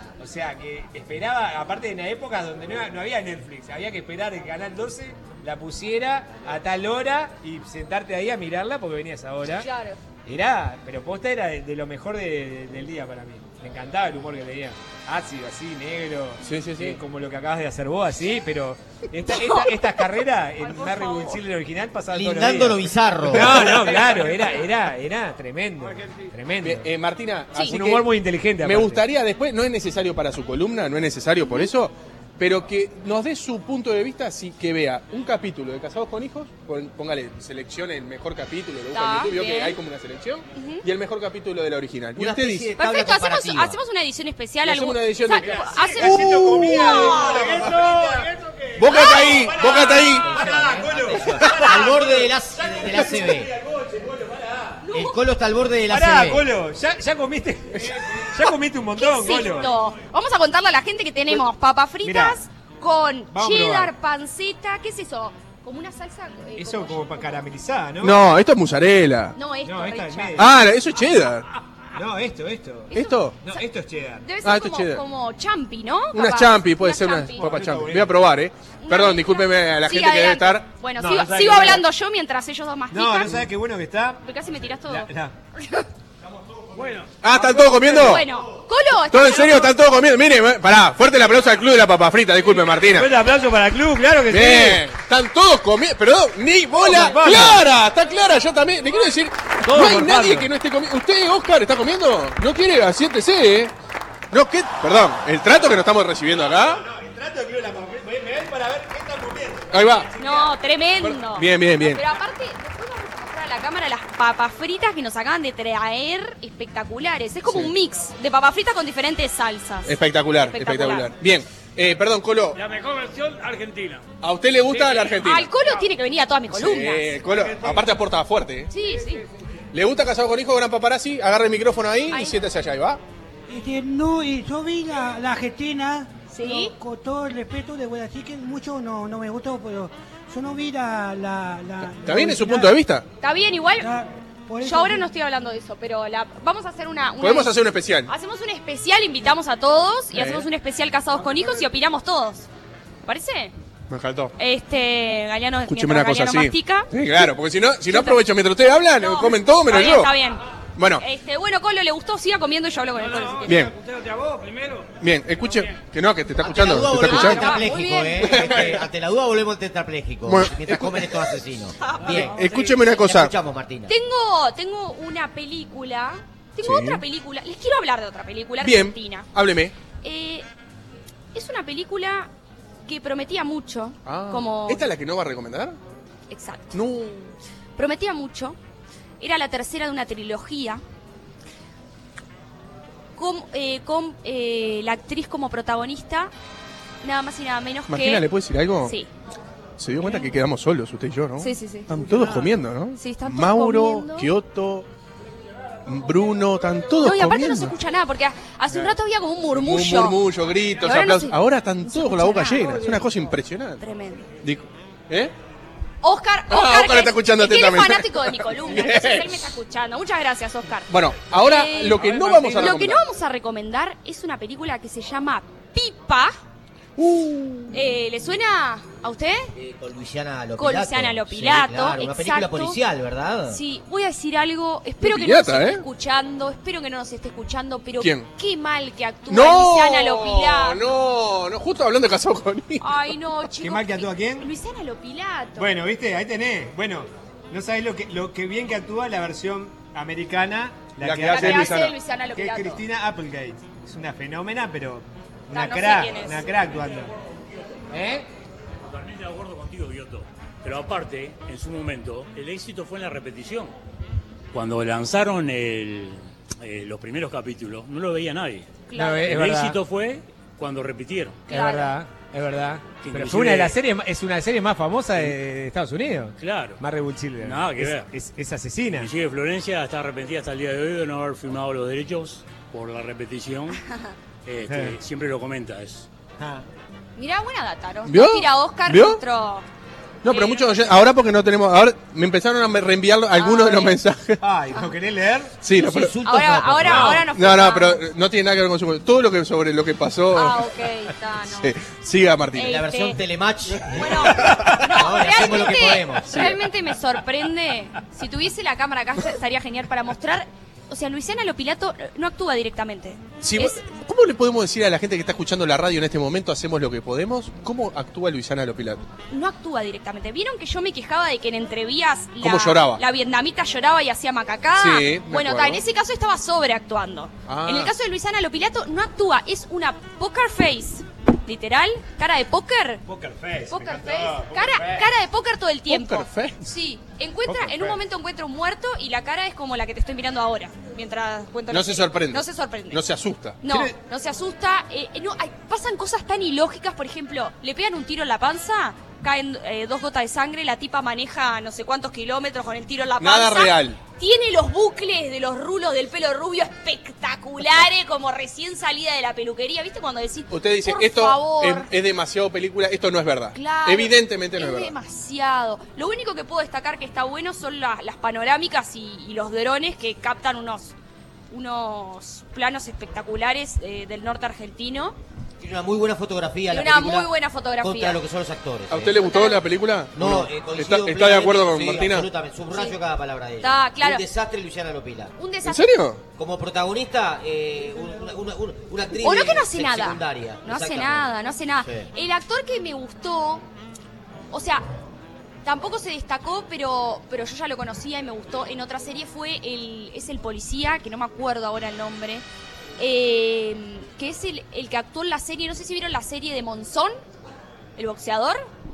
O sea, que esperaba, aparte en la época donde no, no había Netflix, había que esperar que Canal 12 la pusiera a tal hora y sentarte ahí a mirarla porque venías ahora. Claro. Era, pero posta era de, de lo mejor de- de- del día para mí. Me encantaba el humor que tenía. Ácido, así, negro. Sí, sí, sí. eh, como lo que acabas de hacer vos, así, pero estas esta, estas carreras en por Marry favor. Will Children original pasaban todos los Lindando lo días. bizarro. No, no, claro, era, era, era tremendo. Tremendo. Bien, eh, Martina, Sí. así Un que humor muy inteligente. Me aparte. gustaría después, no es necesario para su columna, no es necesario por eso, pero que nos dé su punto de vista si que vea un capítulo de Casados con Hijos, pon- póngale, seleccione el mejor capítulo, lo busca en Ah, YouTube, vio que bien. hay como una selección, y el mejor capítulo de la original. Y Una usted especie dice, tabla Perfecto, hacemos, comparativa. hacemos una edición especial. Hacemos algún- una edición Sa- de- hacemos- boca ¡Ah! está ahí, boca está ahí. Al borde de la, de la CB. El Colo está al borde de la Pará, CB. Colo, ya, ya comiste. Ya comiste un ¿Qué montón, es Colo. esto? Vamos a contarle a la gente que tenemos papas fritas con vamos a cheddar, probar. panceta. ¿Qué es eso? Como una salsa. eh, Eso como para caramelizada, ¿no? No, esto es mozzarella. No, esto, No, esta es Richard. media. Ah, eso es cheddar. No, esto, esto. ¿Esto? No, esto es cheddar. Debe ser Ah, esto es como, cheddar. como champi, ¿no? Unas Capaz. champi, puede Una ser unas champi. papas champi. bueno. Voy a probar, ¿eh? Una mezcla. Perdón, discúlpeme a la Sí, gente que debe adelante. estar. Bueno, No, sigo, no sabe sigo qué hablando yo mientras ellos dos mastican. No, no sabes qué bueno que está. Porque casi me tirás todo. La- la- Bueno, Ah, ¿están todos comiendo? Bueno, Colo, ¿Todo en serio? ¿Están todos comiendo? Mire, eh, pará, fuerte el aplauso al Club de la Papa Frita, disculpe Martina. Fuerte aplauso para el club, claro que Bien, están todos comiendo. Perdón, ni bola. por patas. ¡Clara! Está Clara, yo también. Le quiero decir, Todo no hay por nadie patas. que no esté comiendo. ¿Usted, Oscar, está comiendo? No quiere, asiéntese, ¿eh? No, ¿qué? Perdón, el trato que nos estamos recibiendo acá. sí. Trato de la me ven para ver qué están comiendo. Ahí va. No, tremendo. Bien, bien, bien. Pero aparte, después vamos a mostrar a la cámara las papas fritas que nos acaban de traer espectaculares. Es como Sí. un mix de papas fritas con diferentes salsas. Espectacular, espectacular. Espectacular. Bien, eh, perdón, Colo, la mejor versión argentina. ¿a usted le gusta Sí. la Argentina? Al Colo tiene que venir a todas mis columnas. Sí, eh, Colo, aparte aporta fuerte, ¿eh? Sí, sí. ¿Le gusta Casado con Hijo, Gran Paparazzi? Agarra el micrófono ahí, y Ahí. siéntese allá, ahí va. Este, no, eh, yo vi la, la Argentina, Sí. pero con todo el respeto, le voy a decir que mucho no, no me gustó, pero yo no vi la... la, la Está bien, es su punto de vista. Está bien, igual. Ya, por Yo eso- ahora no estoy hablando de eso, pero la, vamos a hacer una, una- Podemos hacer un especial. Hacemos un especial, invitamos a todos y Eh. hacemos un especial casados con hijos y opinamos todos. ¿Parece? Me encantó. Este, Galeano, Escúcheme una mientras cosa así. Galeano mastica. Sí, claro, porque si no, si no Yo aprovecho mientras ustedes hablan, No, comen todo menos está yo. Bien, está bien. Bueno, Este, bueno, Colo le gustó, siga comiendo y yo hablo con No, el Colo. si no, quiere. Bien. Usted a vos primero. bien, escuche. Que no, que te está Ante la escuchando. duda ¿Te está volvemos al escuchando? tetrapléjico, Ah, ¿eh? muy bien. Este, Ante la duda volvemos al tetrapléjico. Bueno, mientras escu- comen estos asesinos. Ah, Bien. Escúcheme una Te cosa. Escuchamos, Martina. Tengo, tengo una película. Tengo Sí. otra película. Les quiero hablar de otra película Bien, argentina. hábleme. Eh, es una película que prometía mucho. Ah, como ¿Esta es la que no va a recomendar? Exacto. No. Prometía mucho. Era la tercera de una trilogía. Con, eh, con, eh, la actriz como protagonista nada más y nada menos Martina, que... ¿le puedes decir algo? Sí. Se dio cuenta que quedamos solos, usted y yo, ¿no? Sí, sí, sí. Están todos comiendo, ¿no? Sí, están todos Mauro, comiendo. Kioto, Bruno, están todos No, y aparte no comiendo. se escucha nada, porque hace un rato había como un murmullo. Un murmullo, gritos, Ahora no aplausos. se- Ahora están no se todos con la boca escucha nada. llena. Es una cosa impresionante. Tremendo. Dijo- ¿Eh? Oscar, Ah, Oscar, Oscar que- está escuchando que él es atentamente. fanático de mi columna, entonces él me está escuchando. Muchas gracias, Oscar. Bueno, ahora Eh, lo que ahora Martín, no vamos a Lo que no recomendar. vamos a recomendar es una película que se llama Pipa. Uh. Eh, ¿Le suena a usted? Eh, con Luciana Lopilato. Con Luciana Lopilato, Sí, claro, una película exacto. policial, ¿verdad? Sí, voy a decir algo, espero que no nos Pirata, esté Ah. ¿eh? escuchando, espero que no nos esté escuchando, pero ¿Quién? qué mal que actúa No, Luciana Lopilato. no, no, justo hablando de casado con hijos. Ay, no, chicos. mal que actúa quién? Luciana Lopilato. Bueno, viste, ahí tenés. Bueno, no sabés lo que, lo que bien que actúa la versión americana, la, La que, que la hace, que hace Luciana. Luciana que es Lopilato. Cristina Applegate. Es una fenómena, pero Ah, una no sé crack, quién es. una crack actuando. ¿Eh? Totalmente de acuerdo contigo, Giotto. Pero aparte, en su momento, el éxito fue en la repetición. Cuando lanzaron el- eh, los primeros capítulos, no lo veía nadie. Claro. No, eh. Es el verdad. éxito fue cuando repitieron. Claro. Es verdad, es verdad. Que Pero inclusive- fue una de las series, ma- es una de las series más famosas de, de Estados Unidos. Claro. Marre Bull Children. Nada que es, ver. Es, es asesina. Inclusive Florencia está arrepentida hasta el día de hoy de no haber firmado los derechos por la repetición. Este, Sí. siempre lo comenta eso. Ah. Mirá, buena data, ¿no? ¿Vio? Mira, Oscar, ¿Vio? nuestro... No, Eh. pero muchos oyen- ahora porque no tenemos, ahora me empezaron a me- reenviar algunos de los Ay. mensajes. Ay, ¿lo querés leer? Sí, no, Los pero, insultos Ahora, no, por ahora, favor. ahora nos no, no, fijamos. pero no tiene nada que ver con su todo lo que sobre lo que pasó. Ah, ok, está, no. Sí, siga Martín. Ey. La versión Este- telematch. Bueno, no, Ahora hacemos lo que realmente, podemos. Sí. realmente me sorprende. Si tuviese la cámara acá estaría genial para mostrar. O sea, Luisiana Lopilato no actúa directamente. Si- Es- ¿Cómo le podemos decir a la gente que está escuchando la radio en este momento, hacemos lo que podemos? ¿Cómo actúa Luisana Lopilato? no actúa directamente. ¿Vieron que yo me quejaba de que en entrevías la, ¿Cómo lloraba? la vietnamita lloraba y hacía macacada? Sí, me bueno, acuerdo. ta, en ese caso estaba sobreactuando. Ah. En el caso de Luisana Lopilato no actúa, es una poker face. Literal, cara de póker. Poker Face. Poker face, cara, cara de póker todo el tiempo. Poker face. Sí, encuentra, Poker en un face. momento encuentra un muerto y la cara es como la que te estoy mirando ahora, mientras cuento la No se serie. sorprende. eh, No se sorprende. No se asusta. No, no se asusta. eh, eh, no, hay- pasan cosas tan ilógicas, por ejemplo, le pegan un tiro en la panza, caen eh, dos gotas de sangre, la tipa maneja no sé cuántos kilómetros con el tiro en la panza. Nada real. Tiene los bucles de los rulos del pelo rubio espectaculares, como recién salida de la peluquería. ¿Viste cuando decís, Usted dice, por esto favor, es, es demasiado película, esto no es verdad. Claro, Evidentemente no es, es verdad. demasiado. Lo único que puedo destacar que está bueno son la- las panorámicas y, y los drones que captan unos, unos planos espectaculares eh, del norte argentino. Tiene una muy buena fotografía. Y la una película muy buena fotografía. Contra lo que son los actores. ¿A eh. usted le gustó la película? No, eh, coincido ¿Está, está de plenamente. acuerdo con Sí, Martina? Absolutamente, subrayo Sí. cada palabra de ella. Está, claro. Un desastre Luciana Lopila. Un ¿En desastre. serio? Como protagonista, eh, un- una, una- una- una actriz O no de- que no hace de nada. secundaria. No hace Exactamente. nada, no hace nada. Sí. El actor que me gustó, o sea, tampoco se destacó, pero, pero yo ya lo conocía y me gustó. En otra serie fue el. es el policía, que no me acuerdo ahora el nombre. eh, que es el, el que actuó en la serie, no sé si vieron la serie de Monzón, el boxeador.